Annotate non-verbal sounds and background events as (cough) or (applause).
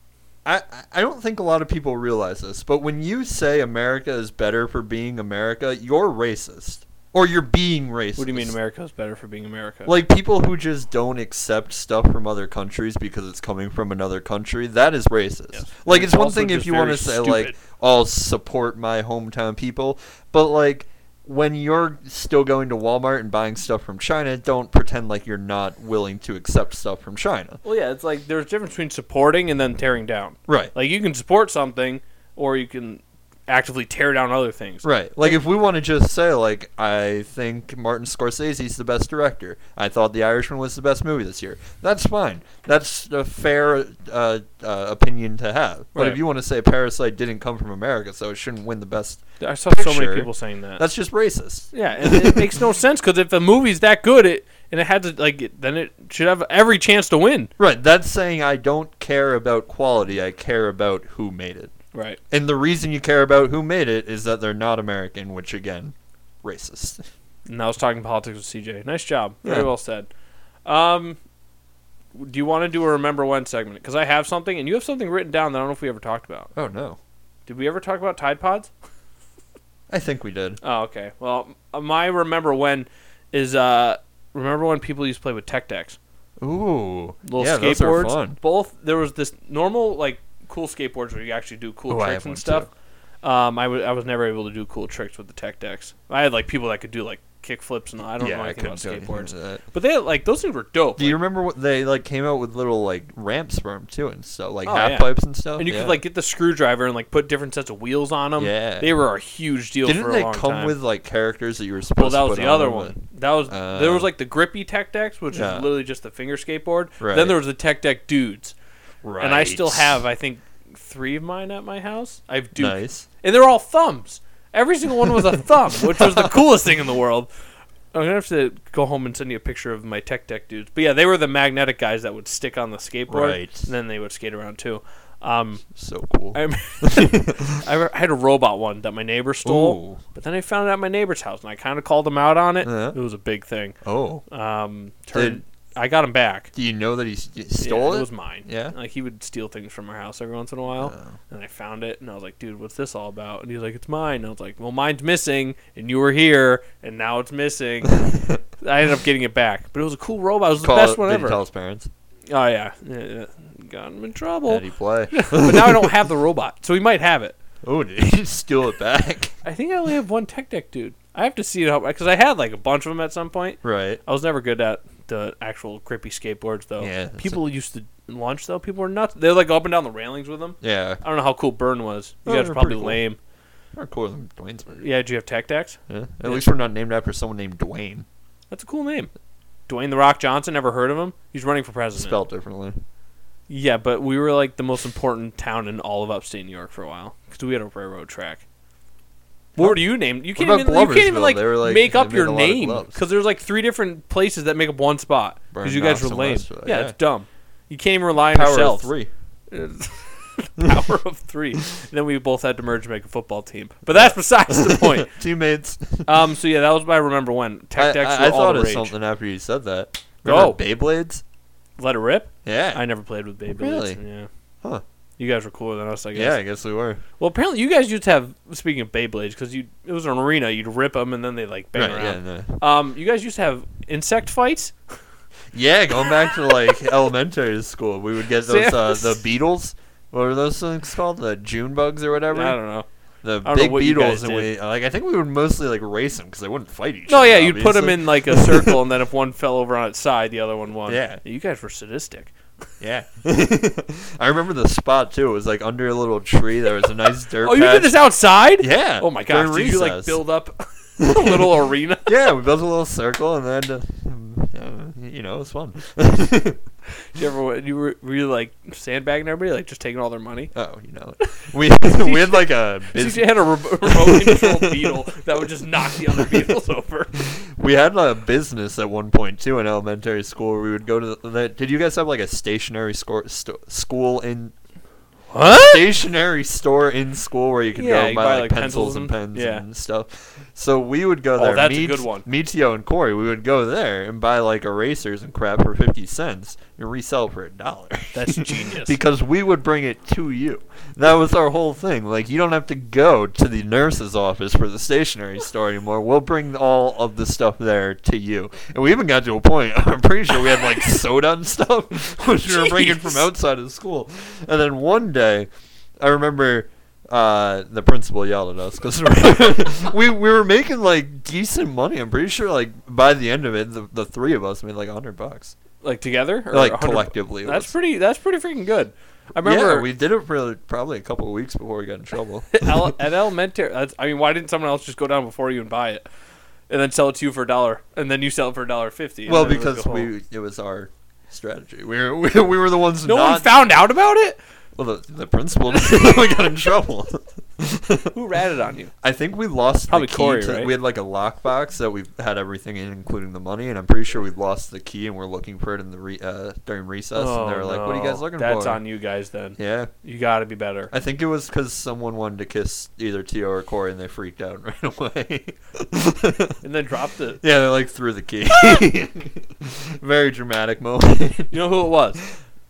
I I don't think a lot of people realize this, but when you say America is better for being America, you're racist. Or you're being racist. What do you mean America is better for being America? Like people who just don't accept stuff from other countries because it's coming from another country, that is racist. Yes. Like It's it's, one also thing if just you want very to say like stupid. I'll support my hometown people, but like when you're still going to Walmart and buying stuff from China, don't pretend like you're not willing to accept stuff from China. well, yeah, it's like there's a difference between supporting and then tearing down. Right. Like you can support something, or you can actively tear down other things. Right. Like, if we want to just say, like, I think Martin Scorsese's the best director. I thought The Irishman was the best movie this year. That's fine. That's a fair uh, uh, opinion to have. But if Right. you want to say Parasite didn't come from America, so it shouldn't win the best, I saw so Picture. many people saying that. that's just racist. yeah, and it makes (laughs) no sense because if the movie's that good, it and it had to like it, then it should have every chance to win. Right. That's saying I don't care about quality. I care about who made it. Right. And the reason you care about who made it is that they're not American, which, again, racist. And I was talking politics with CJ. Nice job. Very Yeah. well said. Um, do you want to do a remember when segment? Because I have something, and you have something written down that I don't know if we ever talked about. Oh, no. Did we ever talk about Tide Pods? I think we did. Oh, okay. Well, m- my remember when is uh remember when people used to play with tech decks, Ooh. little yeah, skateboards. Those are fun. Both there was this normal like cool skateboards where you actually do cool Oh, I have tricks one, and stuff. Um, I was I was never able to do cool tricks with the tech decks. I had like people that could do like kick flips and I don't know anything about couldn't do skateboards, anything with that. but they had, like those things were dope. Do you remember what they like came out with little like ramps for them too and stuff, like Oh, half yeah. pipes and stuff? and you Yeah. could like get the screwdriver and like put different sets of wheels on them. Yeah. they were a huge deal. didn't for a they long come time. with like characters that you were Well, supposed? that to was put the on other them, one. That was there was like the grippy tech decks, which Yeah. is literally just the finger skateboard. Right. Then there was the tech deck dudes, but- Right. and I still have I think three of mine at my house. I've dude, Nice. and they're all thumbs. Every single one (laughs) was a thumb, which was the coolest thing in the world. I'm gonna have to go home and send you a picture of my tech deck dudes. But yeah, they were the magnetic guys that would stick on the skateboard, Right. and then they would skate around too. (laughs) Um, So cool. I, rem- (laughs) I re- I had a robot one that my neighbor stole, Ooh. but then I found it at my neighbor's house, and I kind of called him out on it. Uh-huh. It was a big thing. Oh, Um, turned, I got him back. do you know that he s- he Yeah, stole it? it? was mine. Yeah? Oh. like he would steal things from our house every once in a while, and I found it, and I was like, "Dude, what's this all about?" And he's like, "It's mine." And I was like, "Well, mine's missing, and you were here, and now it's (laughs) missing." I ended up getting it back, but it was a cool robot. It was Call- the best one did ever. He tell his parents. Oh yeah, Yeah, yeah. got him in trouble. Did he play? (laughs) but now I don't have the robot, so he might have it. (laughs) oh, did he (laughs) steal it back? (laughs) I think I only have one tech deck, dude. I have to see it how because I had like a bunch of them at some point. right. I was never good at the actual grippy skateboards though. Yeah, that's people used to lunch though. People were nuts. They're like up and down the railings with them. Yeah. I don't know how cool Burn was. You Oh, guys they're were probably pretty cool. lame. More cooler than Dwayne's. Burger. Yeah, did you have tech decks? Yeah. At Yeah. least we're not named after someone named Dwayne. That's a cool name. Dwayne the Rock Johnson. Never heard of him? He's running for president. Spelled differently. Yeah, but we were like the most important town in all of upstate New York for a while because we had a railroad track. What were you named? You can't about even you can't even Gloversville? like, They were, like- make they up made your a lot of name gloves. because there's like three different places that make up one spot because you guys were Burn lame. Knox and Westfield, yeah, yeah. it's dumb. You can't even rely on Power of yourself. three. (laughs) Power of three. And then we both had to merge and make a football team. But that's besides the (laughs) point. (laughs) Teammates. Um. So yeah, that was my remember when I, tech decks I- were I all thought the of rage. something after you said that. Go. Remember Beyblades? Let it rip. Yeah. I never played with Beyblades. Really? Yeah. Huh. You guys were cooler than us, I guess. yeah, I guess we were. Well, apparently you guys used to have. Speaking of Beyblades, because you it was an arena, you'd rip them and then they like bang Right, yeah, around. no. Um, you guys used to have insect fights. yeah, going back to like (laughs) elementary school, we would (laughs) get those Sam- uh, the beetles. What are those things called? The June bugs or whatever. I don't know. The know big what you guys beetles, and we like. I think we would mostly like race them because they wouldn't fight each No, other. yeah, you'd put them obviously. in like a circle, and then if one fell over on its side, the other one won. (laughs) Yeah. you guys were sadistic. (laughs) Yeah, (laughs) I remember the spot too. It was like under a little tree. There was (laughs) a nice dirt. Oh, you patch. did this outside? Yeah. Oh my gosh, did during you like recess. build (laughs) up (laughs) a little arena? Yeah, we built a little circle, and then uh, you know it was fun. (laughs) Did you ever you were, were you like sandbagging everybody, like just taking all their money? Oh, you know, it. we we had (laughs) like a Since biz- you had a re- remote control beetle that would just knock the other beetles over. we had a business at one point too in elementary school. Where we would go to the, the did you guys have like a stationary score, sto- school in What? stationary store in school where you could Yeah, go you and could buy, buy, like, like, pencils pencils and, and- pens yeah. and stuff. So we would go Oh, there. that's a me, good one. Me, Tio, and Corey, we would go there and buy like erasers and crap for fifty cents and resell for a dollar. That's genius. because we would bring it to you. That was our whole thing. Like you don't have to go to the nurse's office for the stationery store anymore. We'll bring all of the stuff there to you. And we even got to a point. (laughs) I'm pretty sure we had like soda and stuff, (laughs) which we were bringing from outside of school. And then one day, I remember. Uh, the principal yelled at us because (laughs) we we were making like decent money. I'm pretty sure like by the end of it, the, the three of us made like hundred bucks, like together or like 100 collectively. it That's was. pretty. That's pretty freaking good. I remember (laughs) yeah, we did it for probably a couple of weeks before we got in trouble. ele- at elementary. That's, I mean, why didn't someone else just go down before you and buy it, and then sell it to you for a dollar, and then you sell it for a dollar fifty? and well, then it would because go home. we it was our strategy. We were (laughs) we, we were the ones no not. one found out about it. well, the, the principal. (laughs) we got in trouble. (laughs) Who ratted on you? I think we lost Probably the key. Corey, to, right? We had like a lockbox that we had everything in, including the money, and I'm pretty sure we lost the key and we're looking for it in the re- uh, during recess. and they were like, "What are you guys looking Oh, That's for?" That's on you guys then. Yeah, You got to be better. I think it was because someone wanted to kiss either Tio or Corey, and they freaked out (laughs) and ran away. (laughs) And then dropped it. yeah, they like threw the key. (laughs) (laughs) Very dramatic moment. (laughs) You know who it was?